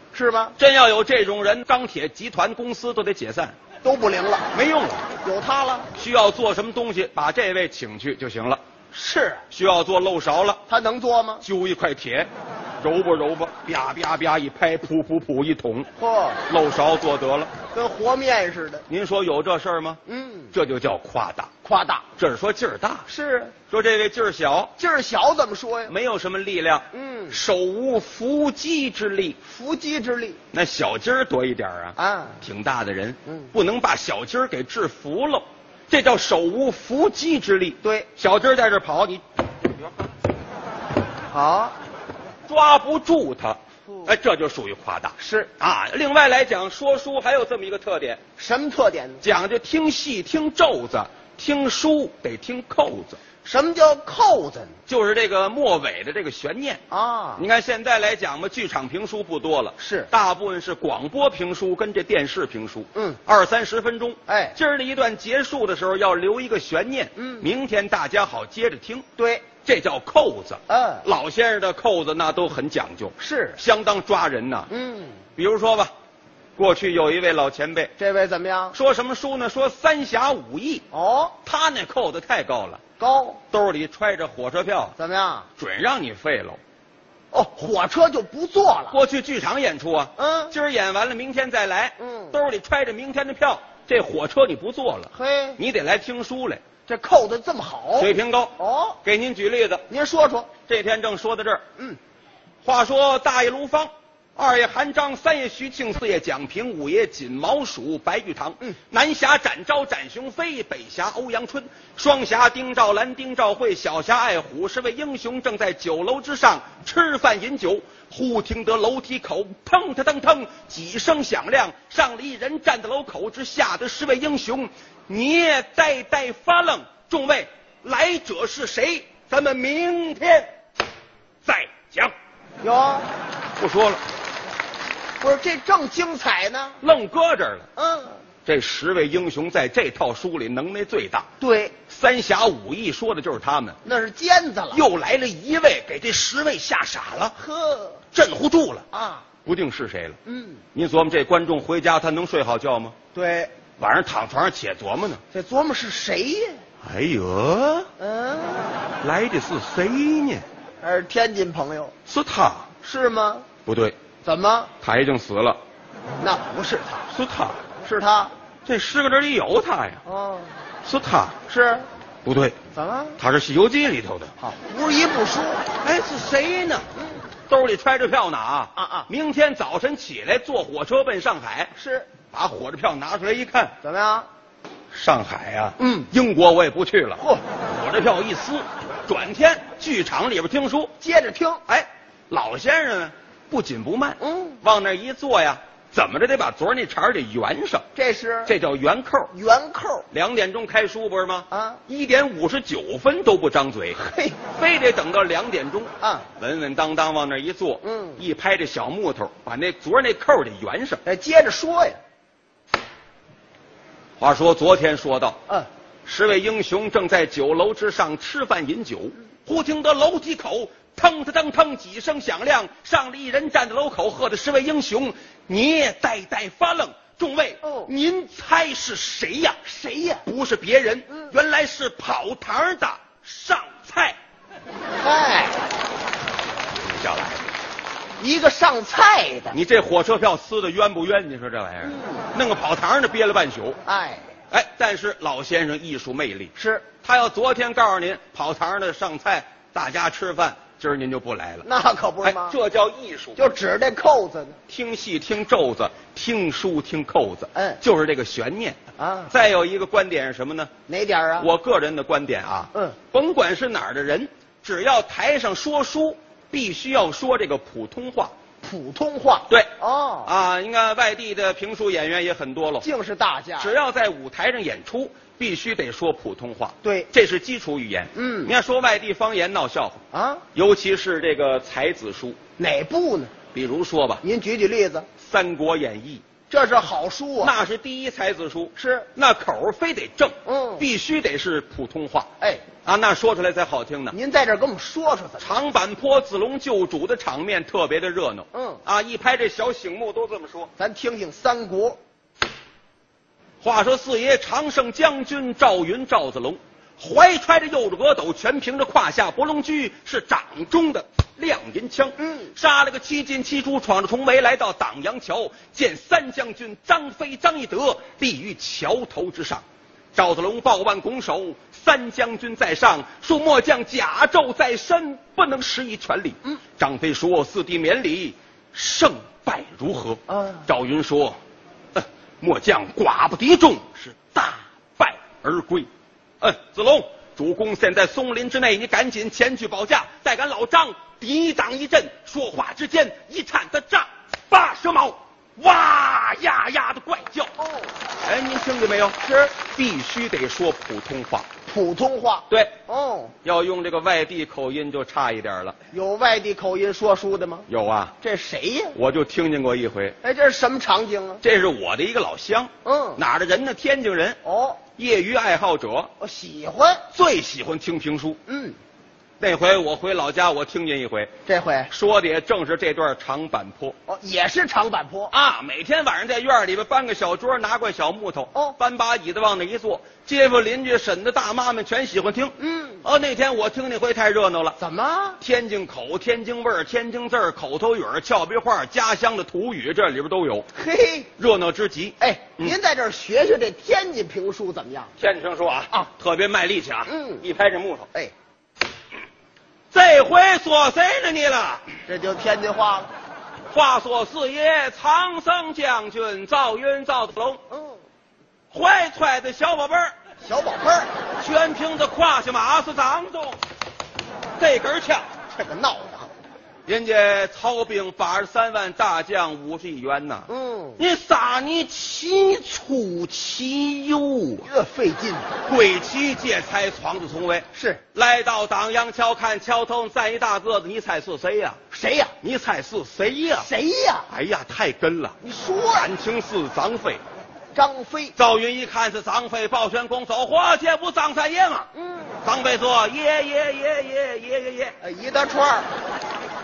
是吗？真要有这种人，钢铁集团公司都得解散，都不灵了，没用了。有他了，需要做什么东西，把这位请去就行了。是需要做漏勺了。他能做吗？揪一块铁，揉吧揉吧，啪啪啪一拍，噗噗噗一捅，嚯，漏勺做得了。跟和面似的，您说有这事儿吗？嗯，这就叫夸大，夸大这是说劲儿大。是说这位劲儿小，劲儿小怎么说呀？没有什么力量，嗯，手无缚鸡之力。伏击之力那小鸡儿多一点儿啊，啊，挺大的人，嗯不能把小鸡儿给制服了，这叫手无缚鸡之力。对，小鸡儿在这儿跑，你好抓不住它嗯，哎，这就属于夸大。是啊，另外来讲，说书还有这么一个特点，什么特点呢？讲究听戏、听咒子、听书得听扣子，什么叫扣子呢？就是这个末尾的这个悬念。啊，你看现在来讲嘛，剧场评书不多了，是大部分是广播评书跟这电视评书，嗯二三十分钟。哎今儿这一段结束的时候要留一个悬念，嗯明天大家好接着听，对，这叫扣子。嗯，老先生的扣子那都很讲究，是，相当抓人呐。嗯，比如说吧，过去有一位老前辈这位怎么样？说什么书呢？说《三侠五义》，哦，他那扣子太高了，高，兜里揣着火车票，怎么样？准让你废了。哦，火车就不坐了。过去剧场演出啊，嗯，今儿演完了，明天再来。嗯兜里揣着明天的票，这火车你不坐了，嘿，你得来听书来。这扣的这么好。水平高，哦，给您举例子，您说说。这天正说到这儿，嗯，话说大爷卢芳，二爷韩章，三爷徐庆，四爷蒋平，五爷锦毛鼠，白玉堂。嗯南侠展昭、展雄飞，北侠欧阳春，双侠丁兆兰、丁兆会，小侠爱虎是位英雄，正在酒楼之上吃饭饮酒。忽听得楼梯口砰嗒腾腾几声响亮，上了一人站在楼口，之吓得十位英雄也呆呆发愣。众位，来者是谁？咱们明天再讲。哟，不说了，不是这正精彩呢。愣搁这儿了。嗯，这十位英雄在这套书里能耐最大，对，三侠五义说的就是他们。那是尖子了。又来了一位，给这十位吓傻了，呵镇乎住了，啊，不定是谁了。嗯，您琢磨这观众回家他能睡好觉吗？对，晚上躺床上且琢磨呢。这琢磨是谁呀？哎呦，嗯，来的是谁呢？还是天津朋友是他？是吗？不对，怎么？他已经死了。那不是他，是他？是他。这十个人里有他呀？哦，是他？是，不对，怎么？他是《西游记》里头的。好，不是一不说。嗯哎，是谁呢？兜里揣着票呢啊啊啊明天早晨起来坐火车奔上海，是，把火车票拿出来一看，怎么样？上海啊，嗯英国我也不去了。嚯火车票一撕，转天剧场里边听书，接着听。哎，老先生呢不紧不慢，嗯，往那一坐呀，怎么着得把昨儿那茬儿得圆上，这是这叫圆扣。圆扣两点钟开书不是吗？啊。一点五十九分都不张 嘴，嘿，非得等到两点钟啊，稳稳当当往那儿一坐，嗯一拍这小木头，把那昨儿那扣儿得圆上。哎，接着说呀。话说昨天说到，嗯，十位英雄正在酒楼之上吃饭饮酒，忽听得楼梯口腾腾腾腾几声响亮，上了一人站在楼口，喝的十位英雄你呆呆发愣。众位，哦您猜是谁呀？谁呀？不是别人，嗯原来是跑堂的上菜。嗨，停下来，一个上菜的。你这火车票撕的冤不冤？你说这玩意儿，嗯弄个跑堂的憋了半宿。哎，哎，但是老先生艺术魅力，是，他要昨天告诉您跑堂的上菜，大家吃饭，今儿您就不来了。那可不是哎吗？，这叫艺术。就指这扣子呢。听戏、听咒子、听书、听扣子，嗯就是这个悬念。啊，再有一个观点是什么呢？哪点儿啊？我个人的观点啊，嗯，甭管是哪儿的人，只要台上说书，必须要说这个普通话。普通话。对，哦，啊，你看外地的评书演员也很多了，竟是大家。只要在舞台上演出，必须得说普通话，对这是基础语言。嗯你要说外地方言闹笑话，啊，尤其是这个才子书，哪部呢？比如说吧，《您举举例子。三国演义这是好书》，啊。那是第一才子书，是，那口儿非得正，嗯必须得是普通话哎，啊，那说出来才好听呢。您在这儿给我们说说怎么？长坂坡子龙救主的场面特别的热闹，嗯啊，一拍这小醒目都这么说。咱听听三国。话说四爷常胜将军赵云赵子龙，怀揣着右着额斗，全凭着胯下博龙驹，是掌中的亮银枪。嗯杀了个七进七出，闯着重围来到党阳桥，见三将军张飞、张翼德立于桥头之上。赵子龙抱腕拱手，三将军在上，恕末将甲胄在身，不能施以全力。嗯张飞说：“四弟免礼，胜败如何？”啊赵云说：“呃末将寡不敌众，是大败而归。”嗯，子龙，主公现在松林之内，你赶紧前去保驾，再赶老张抵挡一阵。说话之间，一铲子杖八蛇矛。哇呀呀的怪叫。哦，哎，您听见没有？是必须得说普通话。普通话。对，哦，要用这个外地口音就差一点了。有外地口音说书的吗？有啊，这谁呀？我就听见过一回。哎，这是什么场景啊？这是我的一个老乡，嗯，哪儿的人呢？天津人，哦，业余爱好者，我喜欢。最喜欢听评书。嗯，那回我回老家，我听见一回，这回说的也正是这段长坂坡哦也是长坂坡。啊。每天晚上在院里边搬个小桌，拿块小木头，哦搬把椅子往那一坐，街坊邻居、婶子、大妈们全喜欢听。嗯，哦，那天我听那回太热闹了。怎么？天津口、天津味儿、天津字儿、口头语儿、俏皮话儿、家乡的土语，这里边都有，嘿，热闹之极。哎，嗯您在这儿学学这天津评书怎么样？天津说啊啊特别卖力气啊，嗯一拍这木头，哎，这回说谁了你了？这就天津话了。话说四爷长生将军赵云赵子龙，嗯，怀揣的小宝贝儿，小宝贝儿，全凭着胯下马是掌中，这根枪，这个闹的。人家曹兵八十三万，大将五十一员呐。嗯，你杀你其出其右啊！越费劲鬼妻借财闯入重围，是来到党阳桥看桥头站一大个子，你猜是谁呀、谁呀？你猜是谁呀、谁呀？哎呀，太跟了！你说呀感情是张飞。张飞。赵云一看是张飞，抱拳拱手，活见不张三爷吗？嗯，张飞说：“爷爷爷爷爷爷爷。哎一大串儿。”